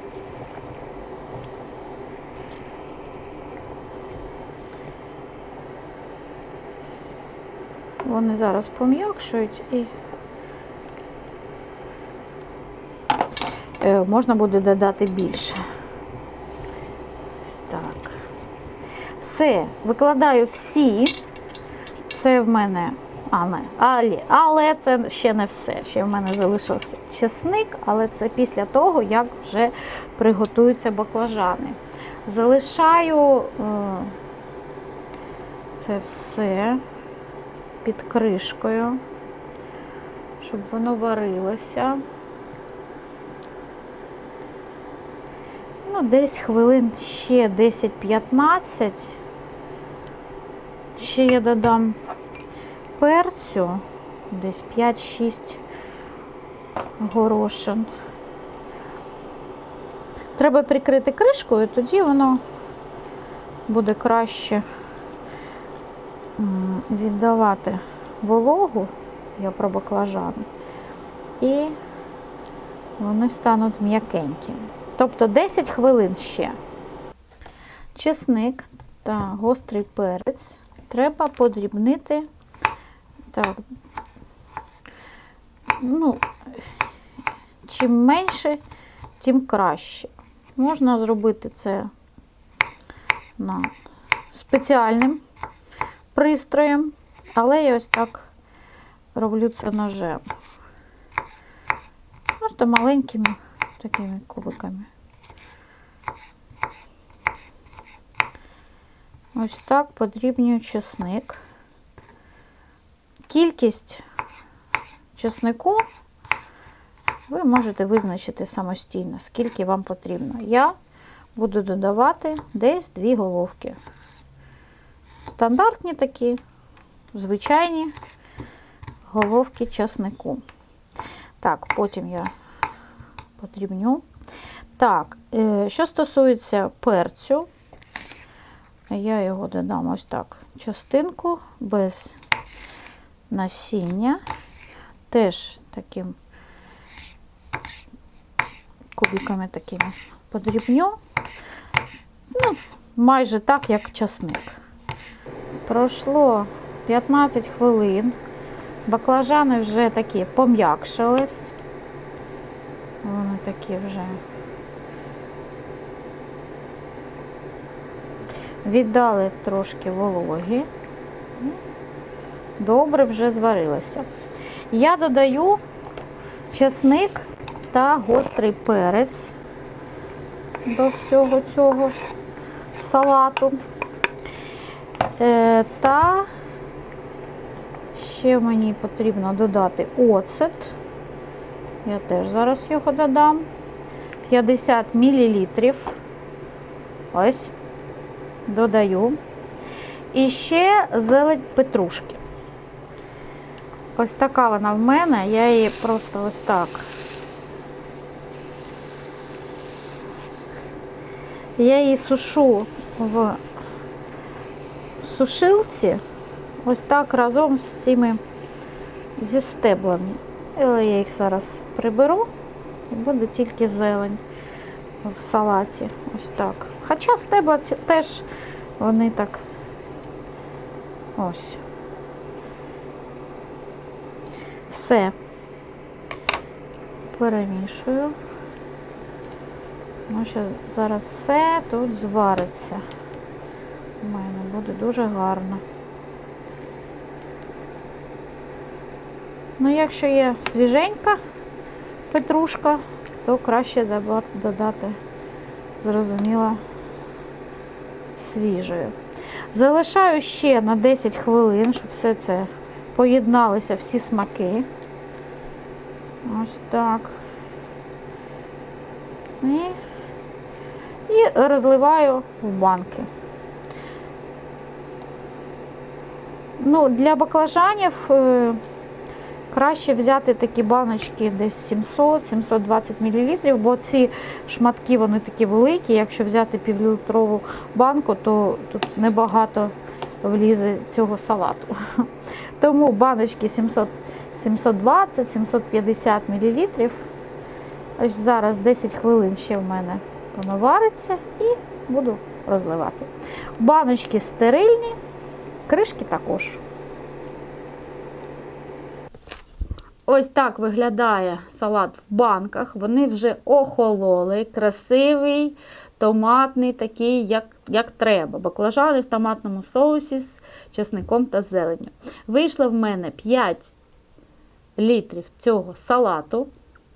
Вони зараз пом'якшують і е, можна буде додати більше. Так. Все, викладаю всі. Це в мене. А, але, але це ще не все. Ще в мене залишився чесник, але це після того, як вже приготуються баклажани. Залишаю е, це все під кришкою, щоб воно варилося. Ну, десь хвилин ще 10-15. Ще я додам перцю, десь 5-6 горошин. Треба прикрити кришкою, тоді воно буде краще віддавати вологу, я про баклажани, і вони стануть м'якенькі. Тобто 10 хвилин ще. Чесник та гострий перець треба подрібнити. Так, ну, чим менше, тим краще. Можна зробити це на спеціальним пристроєм, але я ось так роблю це ножем. Просто маленькими такими кубиками. Ось так подрібнюю чесник. Кількість чеснику ви можете визначити самостійно, скільки вам потрібно. Я буду додавати десь дві головки. Стандартні такі, звичайні головки чеснику. Так, потім я подрібню. Так, е, що стосується перцю, я його додам ось так, частинку без насіння, теж таким кубиками такими подрібню. Ну, майже так, як часник. Пройшло 15 хвилин. Баклажани вже такі пом'якшили. Вони такі вже. Віддали трошки вологи. Добре вже зварилося. Я додаю чесник та гострий перець до всього цього салату. Е, та ще мені потрібно додати оцет. Я теж зараз його додам. 50 мл. Ось, додаю. І ще зелень петрушки. Ось така вона в мене. Я її просто ось так. Я її сушу в сушилці, ось так разом з цими зі стеблами. Але я їх зараз приберу і буде тільки зелень в салаті. Ось так. Хоча стебла теж вони так ось. Все перемішую. Ну, щас, зараз все тут звариться. У мене буде дуже гарно. Ну, якщо є свіженька петрушка, то краще додати, зрозуміло, свіжою. Залишаю ще на 10 хвилин, щоб все це поєдналися всі смаки. Ось так. І, і розливаю в банки. Ну, для баклажанів е, краще взяти такі баночки десь 700-720 мл, бо ці шматки вони такі великі. Якщо взяти півлітрову банку, то тут небагато влізе цього салату. Тому баночки 700 720-750 мл. Ось зараз 10 хвилин ще в мене воно вариться і буду розливати. Баночки стерильні, кришки також. Ось так виглядає салат в банках. Вони вже охололи, красивий, томатний, такий, як, як треба. Баклажани в томатному соусі з чесником та зеленню. Вийшло в мене 5 літрів цього салату.